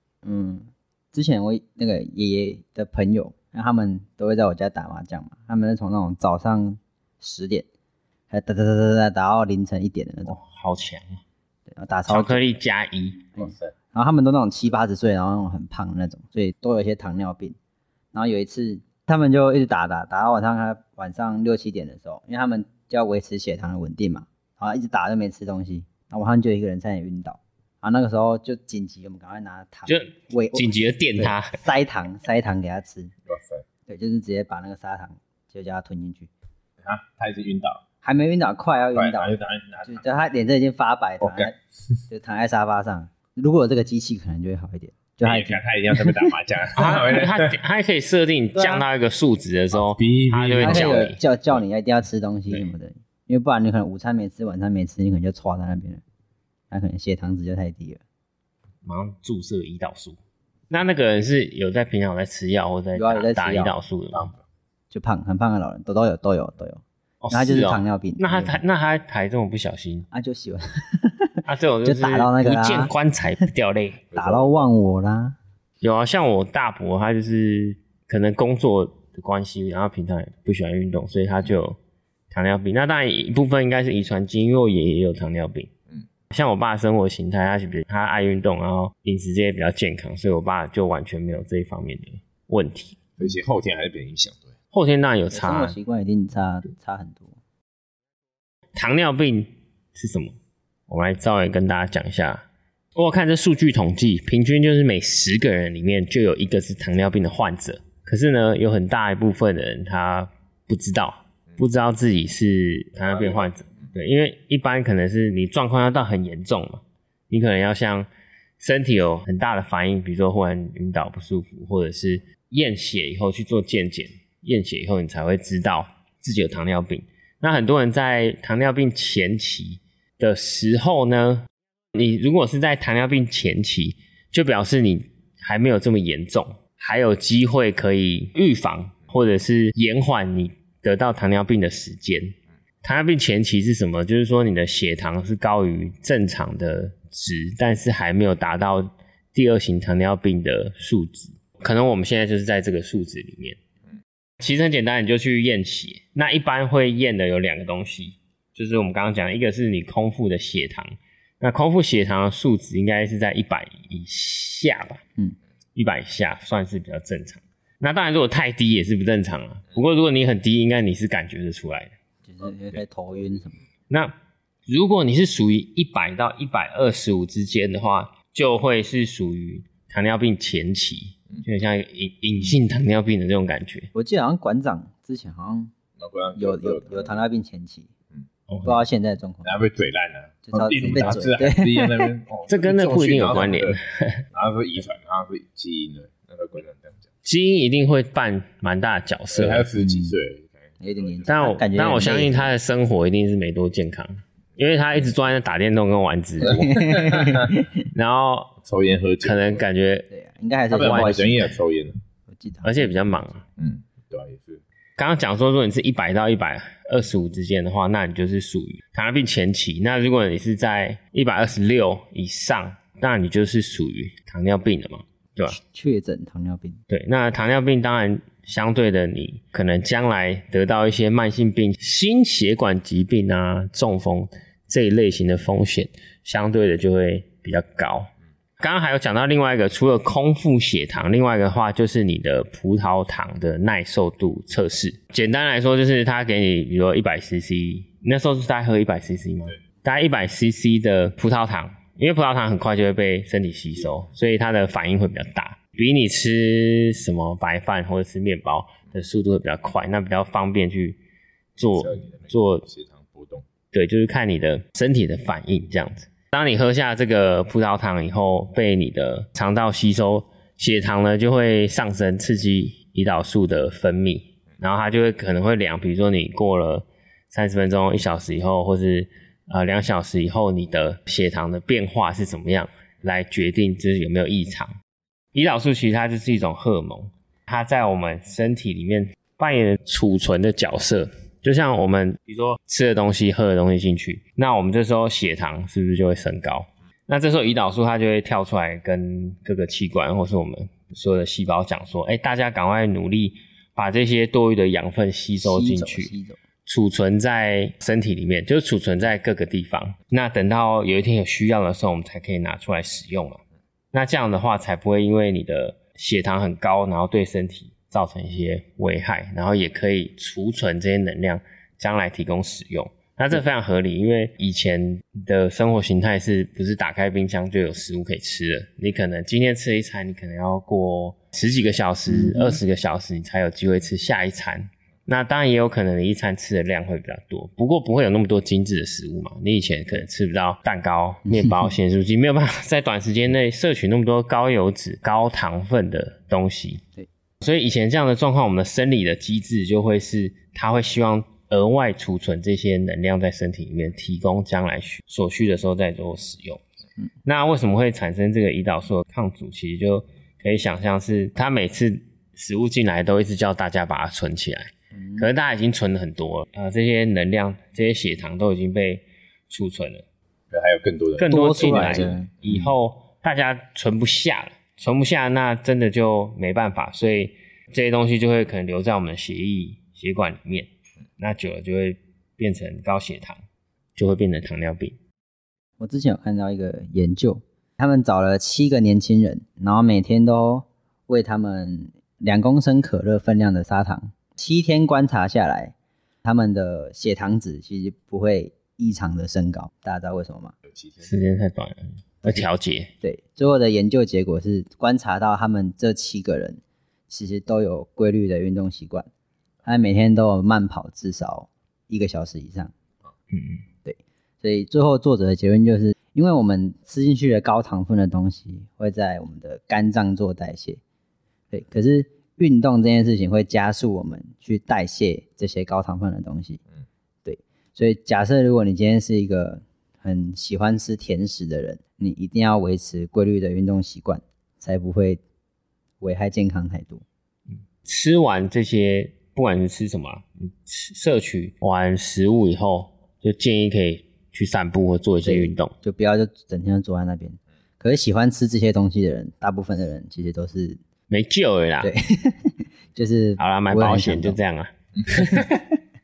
嗯，之前我那个爷爷的朋友，那他们都会在我家打麻将嘛，他们是从那种早上十点，还打打打打打打到凌晨一点的那哇种，，好强啊！对然后打超巧久，克力加一，哇塞，然后他们都那种七八十岁，然后那种很胖的那种，所以都有一些糖尿病。然后有一次他们就一直打打打到晚上，他晚上六七点的时候，因为他们就要维持血糖的稳定嘛，然后一直打都没吃东西，然后晚上就有一个人差点晕倒。然后那个时候就紧急，我们赶快拿糖，就喂紧急的电对他，塞糖塞糖给他吃，哇塞，对，就是直接把那个砂糖就叫他吞进去，啊，他已经晕倒了，还没晕倒，快要快晕倒拿，就拿拿就拿，就他脸色已经发白，躺 OK 在就躺在沙发上。如果有这个机器，可能就会好一点，就他他已也经看他一样在那边打麻 将，他啊他他也可以设定对啊啊降到一个数值的时候哔哔，他就会他叫会有你。叫叫你一定要吃东西什么的，因为不然你可能午餐没吃，晚餐没吃，你可能就戳在那边了，他可能血糖值就太低了。马上注射胰岛素。那那个人是有在平常有在吃药或在有啊有在打吃打药胰啊岛素的吗？就胖很胖的老人都都有都有都有，哦然后他就是是哦糖尿病。那他对还那他还这么不小心啊就 喜欢啊？这种是就打到那个啊啦不见棺材不掉泪。打到忘我啦，有啊，像我大伯，他就是可能工作的关系，然后平常也不喜欢运动，所以他嗯就有糖尿病。那当然一部分应该是遗传基因，因为我爷爷也有糖尿病。嗯嗯，像我爸的生活形态，他是比如他爱运动，然后饮食这些比较健康，所以我爸就完全没有这一方面的问题。而且后天还是被影响，对，后天当然有差生活啊，习惯一定差差很多。糖尿病是什么？我们来稍微跟大家讲一下。我有看这数据统计，平均就是每十个人里面就有一个是糖尿病的患者。可是呢，有很大一部分的人他不知道，不知道自己是糖尿病患者。对，因为一般可能是你状况要到很严重嘛，你可能要像身体有很大的反应，比如说忽然晕倒不舒服，或者是验血以后去做健检，验血以后你才会知道自己有糖尿病。那很多人在糖尿病前期的时候呢，你如果是在糖尿病前期，就表示你还没有这么严重，还有机会可以预防或者是延缓你得到糖尿病的时间。糖尿病前期是什么？就是说你的血糖是高于正常的值，但是还没有达到第二型糖尿病的数值。可能我们现在就是在这个数值里面。其实很简单，你就去验血。那一般会验的有两个东西，就是我们刚刚讲的，一个是你空腹的血糖，那空腹血糖的数值应该是在一百以下吧？嗯，一百以下算是比较正常。那当然，如果太低也是不正常啊。不过如果你很低，应该你是感觉得出来的。哦就是有点头晕什么的，那如果你是属于一百到一百二十五之间的话，就会是属于糖尿病前期，就很像一个隐隐性糖尿病的这种感觉。我记得好像馆长之前好像难怪有有有糖，尿病前期，哦不知道现在的状况，然后被嘴烂了，就超一直路被打字嘴，还对，是一样在 那边，哦这跟那不一定有关联这个重训 然后说遗传，然后是基因的，那个观众这样讲，基因一定会扮蛮大的角所色啊以，他十嗯几岁，有点年纪，但我感觉但我相信他。他的生活一定是没多健康，因为他一直坐在那打电动跟玩 直播，然后抽烟喝酒，可能感觉对啊，应该还是他有本些来外人形。也有抽烟的，我记得，而且比较忙啊，嗯，对啊，也是刚刚讲说，如果你是一百到一百二十五之间的话，那你就是属于糖尿病前期；那如果你是在一百二十六以上，那你就是属于糖尿病了嘛。确诊糖尿病，对，那糖尿病当然相对的，你可能将来得到一些慢性病、心血管疾病啊、中风这一类型的风险，相对的就会比较高。刚刚还有讲到另外一个，除了空腹血糖，另外一个话就是你的葡萄糖的耐受度测试。简单来说，就是它给你，比如说一百 CC，那时候是大概喝一百 CC 吗？大概一百 CC 的葡萄糖，因为葡萄糖很快就会被身体吸收，所以它的反应会比较大，比你吃什么白饭或者吃面包的速度会比较快，那比较方便去做测你的那个做血糖波动，对，就是看你的身体的反应这样子。当你喝下这个葡萄糖以后，被你的肠道吸收，血糖呢就会上升，刺激胰岛素的分泌，然后它就会可能会量，比如说你过了三十分钟、一小时以后，或是呃两小时以后，你的血糖的变化是怎么样，来决定就是有没有异常。胰岛素其实它就是一种荷尔蒙，它在我们身体里面扮演储存的角色。就像我们比如说吃的东西、喝的东西进去，那我们这时候血糖是不是就会升高？那这时候胰岛素它就会跳出来，跟各个器官或是我们所有的细胞讲说：“哎、大家赶快努力把这些多余的养分吸收进吸走去。吸走储存在身体里面，就是储存在各个地方。那等到有一天有需要的时候，我们才可以拿出来使用嘛。那这样的话，才不会因为你的血糖很高，然后对身体造成一些危害，然后也可以储存这些能量，将来提供使用。那这非常合理，因为以前的生活形态是不是打开冰箱就有食物可以吃了？你可能今天吃一餐，你可能要过十几个小时、嗯二十个小时，你才有机会吃下一餐。那当然也有可能你一餐吃的量会比较多，不过不会有那么多精致的食物嘛。你以前可能吃不到蛋糕、面包、咸酥鸡，没有办法在短时间内摄取那么多高油脂、高糖分的东西。对，所以以前这样的状况，我们的生理的机制就会是，它会希望额外储存这些能量在身体里面，提供将来需所需的时候再做使用。那为什么会产生这个胰岛素的抗阻？其实就可以想象是，它每次食物进来都一直叫大家把它存起来。可是大家已经存了很多了，呃，这些能量、这些血糖都已经被储存了，可能还有更多的更多进多嗯出来的以后，大家存不下了，存不下，那真的就没办法，所以这些东西就会可能留在我们的血液、血管里面，那久了就会变成高血糖，就会变成糖尿病。我之前有看到一个研究，他们找了七个年轻人，然后每天都喂他们两公升可乐分量的砂糖，七天观察下来，他们的血糖值其实不会异常的升高。大家知道为什么吗？时间太短了，要调节。对，最后的研究结果是观察到他们这七个人其实都有规律的运动习惯，他们每天都有慢跑至少一个小时以上。嗯，所以最后作者的结论就是，因为我们吃进去的高糖分的东西会在我们的肝脏做代谢，对，可是运动这件事情会加速我们去代谢这些高糖分的东西，嗯对，所以假设如果你今天是一个很喜欢吃甜食的人，你一定要维持规律的运动习惯，才不会危害健康太多。吃完这些，不管是吃什么啊，你吃摄取完食物以后，就建议可以去散步或做一些运动。嗯就不要就整天就坐在那边。可是喜欢吃这些东西的人，大部分的人其实都是没救了啦。对，就是好啦，买保险就这样。样啊。